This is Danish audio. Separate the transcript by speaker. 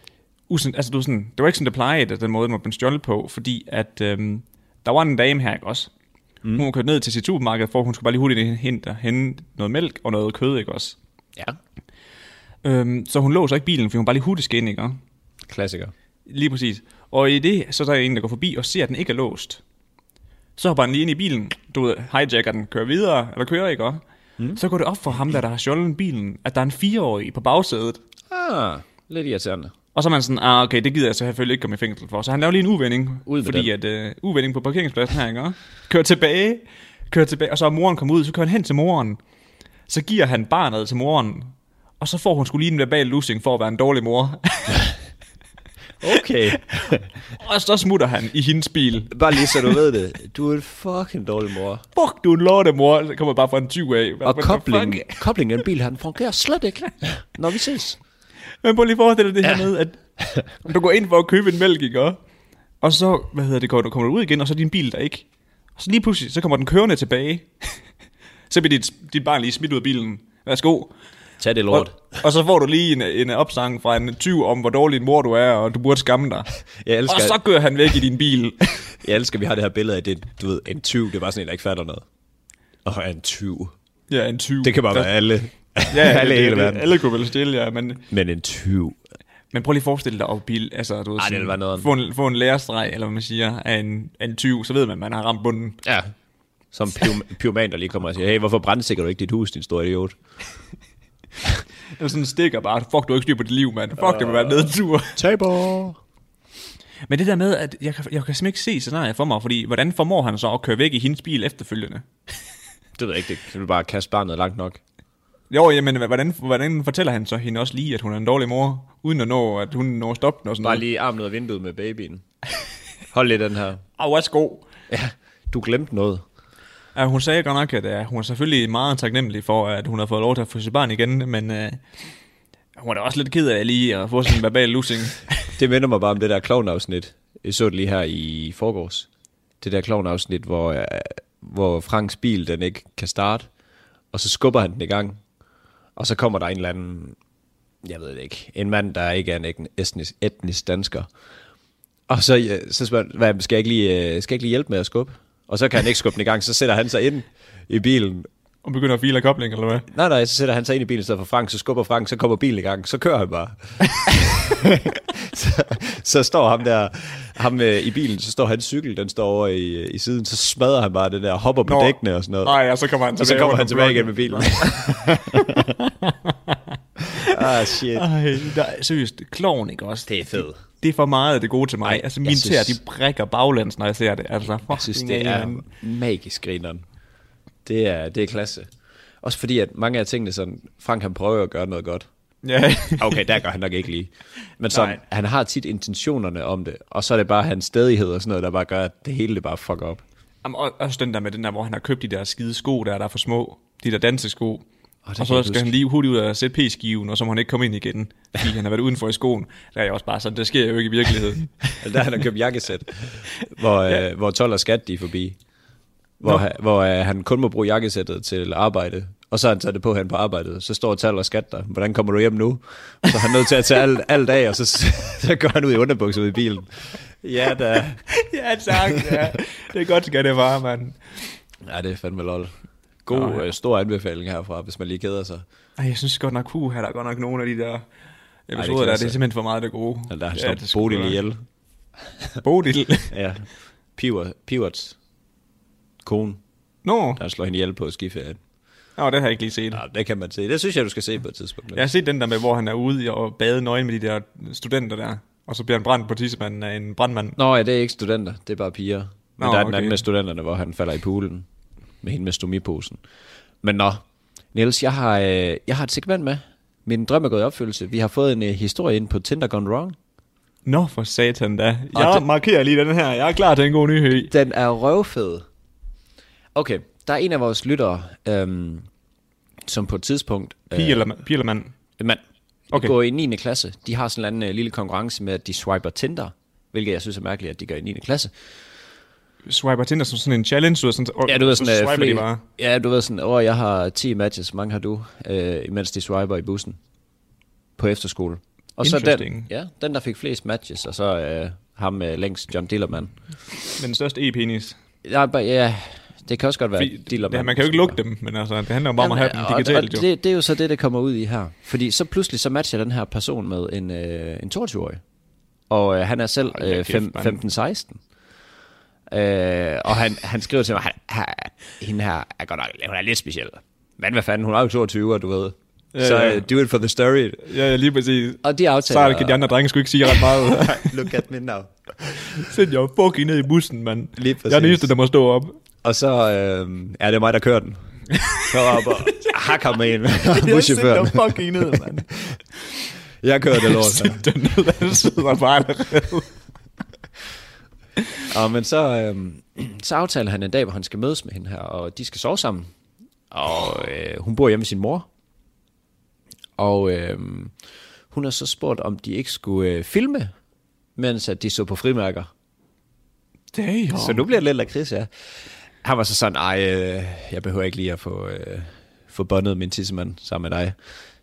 Speaker 1: usen, altså, det, var sådan, øhm, det var ikke sådan, det plejede, at den måde, den var blevet stjålet på, fordi at øh, der var en dame her, ikke også? Mm. Hun kørte ned til sit supermarked, for hun skulle bare lige hurtigt hente, hente noget mælk og noget kød, ikke også?
Speaker 2: Ja,
Speaker 1: Øhm, så hun låser ikke bilen, for hun bare lige hurtigt skal ind, ikke? også?
Speaker 2: klassiker.
Speaker 1: Lige præcis. Og i det, så er der en, der går forbi og ser, at den ikke er låst. Så hopper han lige ind i bilen, du ved, hijacker den, kører videre, eller kører ikke, også? Mm. Så går det op for ham, der, der har stjålet bilen, at der er en fireårig på bagsædet.
Speaker 2: Ah, lidt irriterende.
Speaker 1: Og så er man sådan, ah, okay, det gider jeg så selvfølgelig ikke komme i fængsel for. Så han laver lige en uvending,
Speaker 2: Ud med
Speaker 1: fordi at øh, uvending på parkeringspladsen her, ikke? også? Kører tilbage, kører tilbage, og så er moren kommet ud, så kører han hen til moren. Så giver han barnet til moren, og så får hun skulle lige en verbal losing for at være en dårlig mor.
Speaker 2: Okay.
Speaker 1: og så smutter han i hendes bil.
Speaker 2: Bare lige så du ved det. Du er en fucking dårlig mor.
Speaker 1: Fuck, du er en lortemor. Så kommer bare fra en 20 af. Hvad-
Speaker 2: Og
Speaker 1: hvad-
Speaker 2: koblingen,
Speaker 1: fuck?
Speaker 2: koblingen af en bil, han fungerer slet ikke, når vi ses.
Speaker 1: Men prøv lige at forestille dig det her med, at du går ind for at købe en mælk, ikke? også? Og så, hvad hedder det, går du kommer du ud igen, og så er din bil der ikke. Og så lige pludselig, så kommer den kørende tilbage. så bliver dit, dit barn lige smidt ud af bilen. Værsgo.
Speaker 2: Tag det
Speaker 1: Og,
Speaker 2: lort.
Speaker 1: og så får du lige en, en opsang fra en 20 om, hvor dårlig en mor du er, og du burde skamme dig.
Speaker 2: Jeg elsker-
Speaker 1: og så kører han væk i din bil.
Speaker 2: Jeg elsker, at vi har det her billede af, det, du ved, en tyv, det er bare sådan en, der ikke fatter noget. Og en tyv.
Speaker 1: ja, en 20.
Speaker 2: Det kan bare være alle.
Speaker 1: Ja, ja,
Speaker 2: alle i
Speaker 1: det-
Speaker 2: hele
Speaker 1: det-
Speaker 2: verden.
Speaker 1: Alle kunne vel stille, ja, men...
Speaker 2: Men en tyv.
Speaker 1: Men prøv lige at forestille dig at bil, altså, du ved,
Speaker 2: Ej, det ville være noget af
Speaker 1: få, en, få en lærerstreg, eller hvad man siger, af en, af en 20, så ved man, at man har ramt bunden.
Speaker 2: Ja. Som pyrom- pyroman, der lige kommer og siger, hey, hvorfor brændsikker du ikke dit hus, din store idiot?
Speaker 1: Eller sådan en stikker bare, fuck, du har ikke styr på dit liv, mand. Fuck, det vil
Speaker 2: Øh.
Speaker 1: være en nedtur.
Speaker 2: Taber!
Speaker 1: Men det der med, at jeg, kan- jeg kan simpelthen ikke se scenariet for mig, fordi hvordan formår han så at køre væk i hendes bil efterfølgende?
Speaker 2: Det ved jeg ikke, det kan du bare kaste barnet langt nok.
Speaker 1: Jo, jamen, h- hvordan, hvordan fortæller han så hende også lige, at hun er en dårlig mor, uden at nå, at hun når at stoppe den og sådan
Speaker 2: Bare
Speaker 1: noget?
Speaker 2: lige armen ud af vinduet med babyen. Hold lige den her.
Speaker 1: Au, værsgo.
Speaker 2: Ja, du glemte noget.
Speaker 1: Ja, hun sagde godt nok, at uh, hun er selvfølgelig meget taknemmelig for, at hun har fået lov til at få sit barn igen, men uh, hun er da også lidt ked af lige at få sådan en verbal losing.
Speaker 2: Det minder mig bare om det der klovnafsnit. Jeg så det lige her i forgårs. Det der klovnafsnit, hvor, øh, hvor Franks bil, den ikke kan starte. Og så skubber han den i gang. Og så kommer der en eller anden, jeg ved det ikke, en mand, der ikke er en etn- etnisk, etnisk dansker. Og så, ja, så spørger han, hvad, skal jeg, ikke lige, øh, skal jeg ikke lige hjælpe med at skubbe? Og så kan han ikke skubbe den i gang, så sætter han sig ind i bilen.
Speaker 1: Og begynder at file af koblingen, eller hvad?
Speaker 2: Nej, nej, så sætter han sig ind i bilen i stedet for Frank, så skubber Frank, så kommer bilen i gang, så kører han bare. så står ham der, ham øh, i bilen, så står hans cykel, den står over i, i siden, så smadrer han bare den der, hopper på dækkene og sådan noget.
Speaker 1: Nej, og så kommer han
Speaker 2: og
Speaker 1: tilbage.
Speaker 2: så kommer
Speaker 1: under
Speaker 2: han tilbage
Speaker 1: blokken.
Speaker 2: igen med bilen. ah, shit.
Speaker 1: Ej, der, seriøst, kloven ikke også?
Speaker 2: Det er fedt.
Speaker 1: Det er for meget af det gode til mig.
Speaker 2: Ej,
Speaker 1: Ej, altså,
Speaker 2: jeg
Speaker 1: mine
Speaker 2: synes-
Speaker 1: tæer, de brækker baglæns, når jeg ser det. Altså, fucking
Speaker 2: Jeg synes, det er magisk grineren. Det er, det er klasse. Også fordi, at mange af tingene sådan, Frank han prøver at gøre noget godt.
Speaker 1: Ja,
Speaker 2: Okay, der gør han nok ikke lige. Men sådan,
Speaker 1: Nej.
Speaker 2: han har tit intentionerne om det, og så er det bare hans stedighed og sådan noget, der bare gør, at det hele det bare fucker op.
Speaker 1: Jamen, og- også den der med den der, hvor han har købt de der skide sko, der, der er for små. De der dansesko.
Speaker 2: det
Speaker 1: Og,
Speaker 2: kan
Speaker 1: og så
Speaker 2: jeg
Speaker 1: skal
Speaker 2: huske.
Speaker 1: han lige hurtigt ud og sætte p-skiven, og så må han ikke komme ind igen, fordi han har været udenfor i skoen. Der er jeg også bare sådan, det sker jo ikke i virkeligheden.
Speaker 2: Eller der han har købt jakkesæt, hvor, ja. øh, hvor 12 og skat de er forbi. Hvor,
Speaker 1: Nå.
Speaker 2: han, hvor øh, han kun må bruge jakkesættet til arbejde, og så har han taget det på hen på arbejdet. Så står tal og skat der. Hvordan kommer du hjem nu? Så er han nødt til at tage alt, alt af, og så, så går han ud i underbukser ud i bilen. Ja, da.
Speaker 1: ja, tak. Ja. Det er godt, skal det bare, mand.
Speaker 2: Ja, det er fandme lol. God,
Speaker 1: Nå, ja.
Speaker 2: øh, stor anbefaling herfra, hvis man lige keder sig.
Speaker 1: Ej, jeg synes godt nok, huh, her er der godt nok nogle af de der episoder, der, det er
Speaker 2: klasse.
Speaker 1: simpelthen for meget af det gode.
Speaker 2: Eller der han
Speaker 1: Ja,
Speaker 2: ja,
Speaker 1: det
Speaker 2: slår
Speaker 1: skulle
Speaker 2: Bodil
Speaker 1: være.
Speaker 2: ihjel.
Speaker 1: Bodil.
Speaker 2: Ja. Piver, Pivots kone,
Speaker 1: Nå,
Speaker 2: der slår hende ihjel på skiferien.
Speaker 1: Nå, det har jeg ikke lige set.
Speaker 2: Ja, det kan man se. Det synes jeg, du skal se på et tidspunkt.
Speaker 1: Jeg har set den der med, hvor han er ude i at bade nøgen med de der studenter der, og så bliver han brændt på tissemanden af en brandmand.
Speaker 2: Nå ja, det er ikke studenter, det er bare piger.
Speaker 1: Nå,
Speaker 2: Men der er den
Speaker 1: okay.
Speaker 2: anden med studenterne, hvor han falder i poolen med hende med stomiposen. Men nå, Niels, jeg har, øh, jeg har et segment med. Min drøm er gået i opfyldelse. Vi har fået en øh, historie ind på Tinder Gone Wrong.
Speaker 1: Nå for satan da.
Speaker 2: Og
Speaker 1: Jeg
Speaker 2: det-
Speaker 1: markerer lige den her. Jeg er klar til en god nyhed.
Speaker 2: Den er røvfed. Okay, der er en af vores lyttere, øhm, som på et tidspunkt... øh,
Speaker 1: Pige eller, ma- pige eller mand?
Speaker 2: Men okay.
Speaker 1: Okay.
Speaker 2: går i 9. klasse. De har sådan en eller anden øh, lille konkurrence med, at de swiper Tinder, hvilket jeg synes er mærkeligt, at de gør i 9. klasse.
Speaker 1: Swiper Tinder som sådan en challenge, du ved, sådan, og,
Speaker 2: Ja, du ved sådan,
Speaker 1: så
Speaker 2: øh,
Speaker 1: swiper
Speaker 2: flere-
Speaker 1: de bare.
Speaker 2: Ja, du ved sådan, åh, jeg har 10 matches, hvor mange har du, øh, imens de swiper i bussen på efterskole. Og så den,
Speaker 1: Interesting.
Speaker 2: ja, den, der fik flest matches, og så øh, ham øh, længst, John Dillermand.
Speaker 1: Med den største e-penis.
Speaker 2: Ja, bare, ja, Det kan også godt være
Speaker 1: Fordi,
Speaker 2: dealer
Speaker 1: ja, man kan jo ikke lukke dem, men altså, det handler jo bare om at have dem
Speaker 2: og,
Speaker 1: digitalt.
Speaker 2: og
Speaker 1: jo.
Speaker 2: det, det er jo så det, det kommer ud i her. Fordi så pludselig så matcher den her person med en, øh, en 22-årig. Og øh, han er selv
Speaker 1: Hold da
Speaker 2: øh,
Speaker 1: kæft,
Speaker 2: fem-
Speaker 1: mand.
Speaker 2: 15-16. Øh, og han, han skriver til mig, han, han, hende her er godt nok, hun er lidt speciel. Men hvad fanden, hun er jo 22, og du ved.
Speaker 1: Ja,
Speaker 2: så
Speaker 1: ja.
Speaker 2: øh, do it for the story.
Speaker 1: Ja, ja, lige præcis.
Speaker 2: Og de
Speaker 1: Så
Speaker 2: aftaler...
Speaker 1: er det, kan de andre drenge sgu ikke sige ret meget.
Speaker 2: Look at me now.
Speaker 1: Sæt jer fucking ned i bussen, mand.
Speaker 2: Lige præcis.
Speaker 1: Jeg er den eneste, der må stå op.
Speaker 2: Og så øh, er det mig, der kører den. Så op og hakker med en buschaufføren.
Speaker 1: fucking ned, mand.
Speaker 2: Jeg kører det lort her.
Speaker 1: Sæt dig ned, han sidder bare allerede.
Speaker 2: Og men så, øhm, så aftaler han en dag, hvor han skal mødes med hende her, og de skal sove sammen. Og øh, hun bor hjemme med sin mor. Og øh, hun har så spurgt, om de ikke skulle øh, filme, mens at de så på frimærker.
Speaker 1: Damn.
Speaker 2: Så nu bliver det lidt lakrids, ja. Han var så sådan, ej, øh, jeg behøver ikke lige at få, øh, få bondet min tissemand sammen med dig.